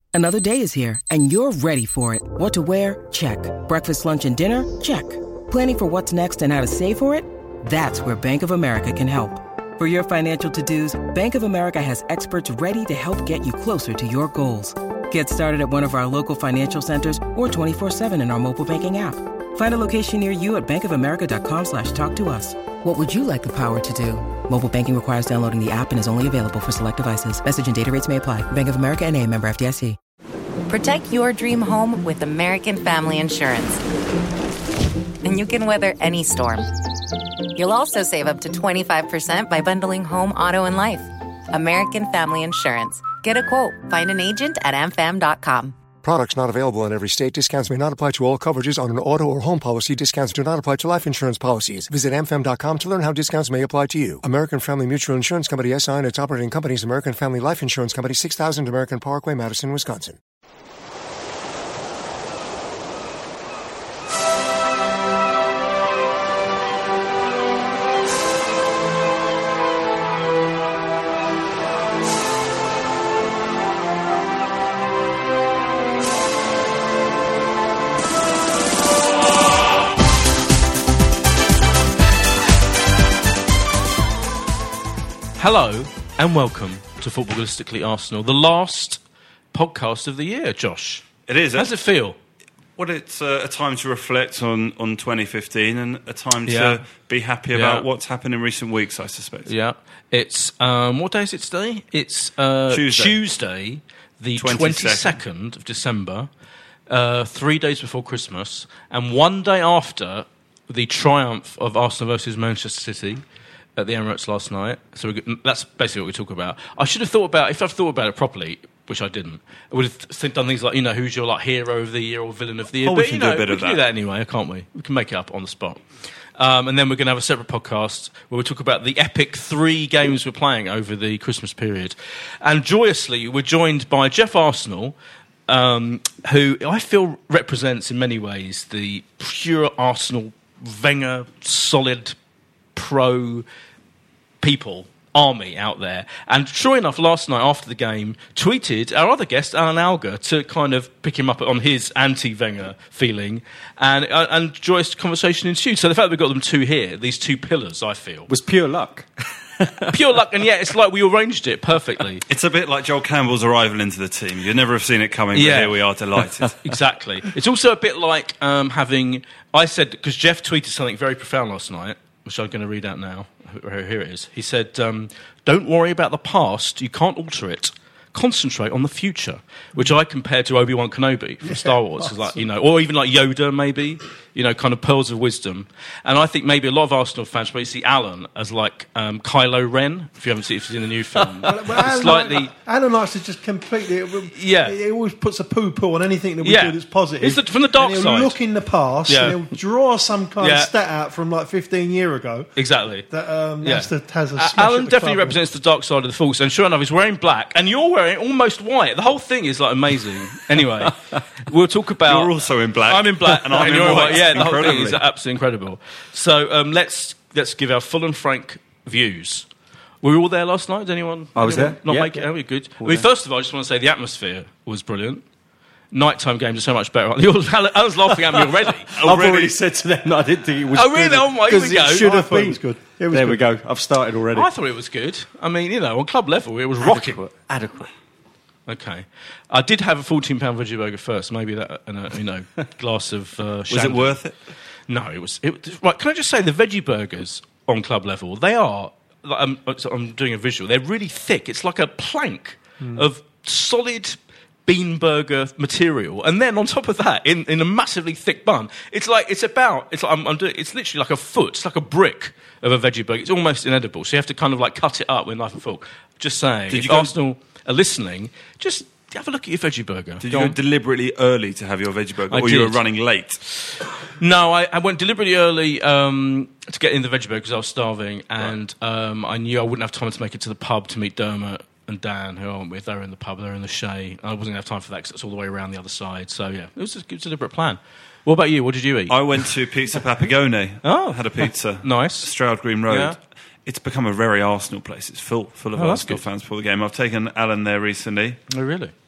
Another day is here, and you're ready for it. What to wear? Check. Breakfast, lunch, and dinner? Check. Planning for what's next and how to save for it? That's where Bank of America can help. For your financial to-dos, Bank of America has experts ready to help get you closer to your goals. Get started at one of our local financial centers or 24-7 in our mobile banking app. Find a location near you at bankofamerica.com slash talk to us. What would you like the power to do? Mobile banking requires downloading the app and is only available for select devices. Message and data rates may apply. Bank of America and a member FDIC. Protect your dream home with American Family Insurance. And you can weather any storm. You'll also save up to 25% by bundling home, auto, and life. American Family Insurance. Get a quote. Find an agent at amfam.com. Products not available in every state. Discounts may not apply to all coverages on an auto or home policy. Discounts do not apply to life insurance policies. Visit amfam.com to learn how discounts may apply to you. American Family Mutual Insurance Company SI and its operating companies American Family Life Insurance Company 6000 American Parkway, Madison, Wisconsin. Hello and welcome to Footballistically Arsenal, the last podcast of the year, Josh. It is. How does it feel? Well, it's uh, a time to reflect on, on 2015 and a time Yeah. to be happy Yeah. about what's happened in recent weeks, I suspect. Yeah. It's, um, what day is it today? It's uh, Tuesday. Tuesday, the 22nd. 22nd of December, uh, three days before Christmas, and one day after the triumph of Arsenal versus Manchester City at the Emirates last night. So we, that's basically what we talk about. I should have thought about, if I've thought about it properly, which I didn't, I would have done things like, you know, who's your like hero of the year or villain of the year. Oh, we can you do a bit we of can do that. that anyway, can't we? We can make it up on the spot. Um, and then we're going to have a separate podcast where we talk about the epic three games we're playing over the Christmas period. And joyously, we're joined by Geoff Arsenal, um, who I feel represents in many ways the pure Arsenal, Wenger, solid, pro people army out there. And sure enough, last night after the game, tweeted our other guest, Alan Alger, to kind of pick him up on his anti-Wenger feeling, and uh, and joyous conversation ensued. So the fact that we've got them two here, these two pillars, I feel, was pure luck. pure luck, and yet it's like we arranged it perfectly. It's a bit like Joel Campbell's arrival into the team. You'd never have seen it coming, but Yeah. here we are delighted. exactly. It's also a bit like um, having. I said because Geoff tweeted something very profound last night, which I'm going to read out now. Here it is. He said, um, "Don't worry about the past. You can't alter it. Concentrate on the future." Which I compare to Obi Wan Kenobi from Star Wars, It's like you know, or even like Yoda, maybe you know, kind of pearls of wisdom. And I think maybe a lot of Arsenal fans probably see Alan as like um, Kylo Ren. If you haven't seen, if seen the new film, Well, Alan, slightly. Alan likes to just completely. Yeah. He always puts a poo poo on anything that we Yeah. do that's positive. It's the- from the dark and he'll side. look in the past Yeah. and he'll draw some kind Yeah. of stat out from like 15 year ago Exactly. that um, Yeah. has, to, has a Uh, Alan definitely represents the dark side of the force, and sure enough, he's wearing black, and you're wearing almost white. The whole thing is like amazing. Anyway, we'll talk about. You're also in black. I'm in black, And I'm in you're white. Yeah, the whole thing is absolutely incredible. So um, let's let's give our full and frank views. Were we all there last night? Did anyone? I was anyone there. Not Yeah. make it. Oh, we're good. I mean, first of all, I just want to say the atmosphere was brilliant. Nighttime games are so much better. I was laughing at me already. I've already said to them that I didn't think it was Oh, really? good. Oh, my- here we go. It should have thought it was good. It was there good. we go. I've started already. I thought it was good. I mean, you know, on club level, it was rocking. Adequate. Adequate. Okay, I did have a fourteen pound veggie burger first. Maybe that and a you know glass of. Uh, Was it worth it? No, it was. It, right, can I just say the veggie burgers on club level? They are. like, I'm, I'm doing a visual. They're really thick. It's like a plank of solid bean burger material, and then on top of that, in, in a massively thick bun, it's like it's about. It's like I'm, I'm doing. It's literally like a foot. It's like a brick of a veggie burger. It's almost inedible. So you have to kind of like cut it up with knife and fork. Just saying. Did if you go- Arsenal are listening, just have a look at your veggie burger. Did you go on. deliberately early to have your veggie burger, I or you were running late? No, I, I went deliberately early um, to get in the veggie burger because I was starving, and um, I knew I wouldn't have time to make it to the pub to meet Dermot and Dan, who I went with. They were in the pub, they were in the Shay. I wasn't going to have time for that because it's all the way around the other side. So, yeah, it was a, it was a deliberate plan. What about you? What did you eat? I went to Pizza Pappagone. Oh. had a pizza. Nice. Stroud Green Road. Yeah. It's become a very Arsenal place. It's full, full of Oh, Arsenal good. fans for the game. I've taken Alan there recently. oh, really?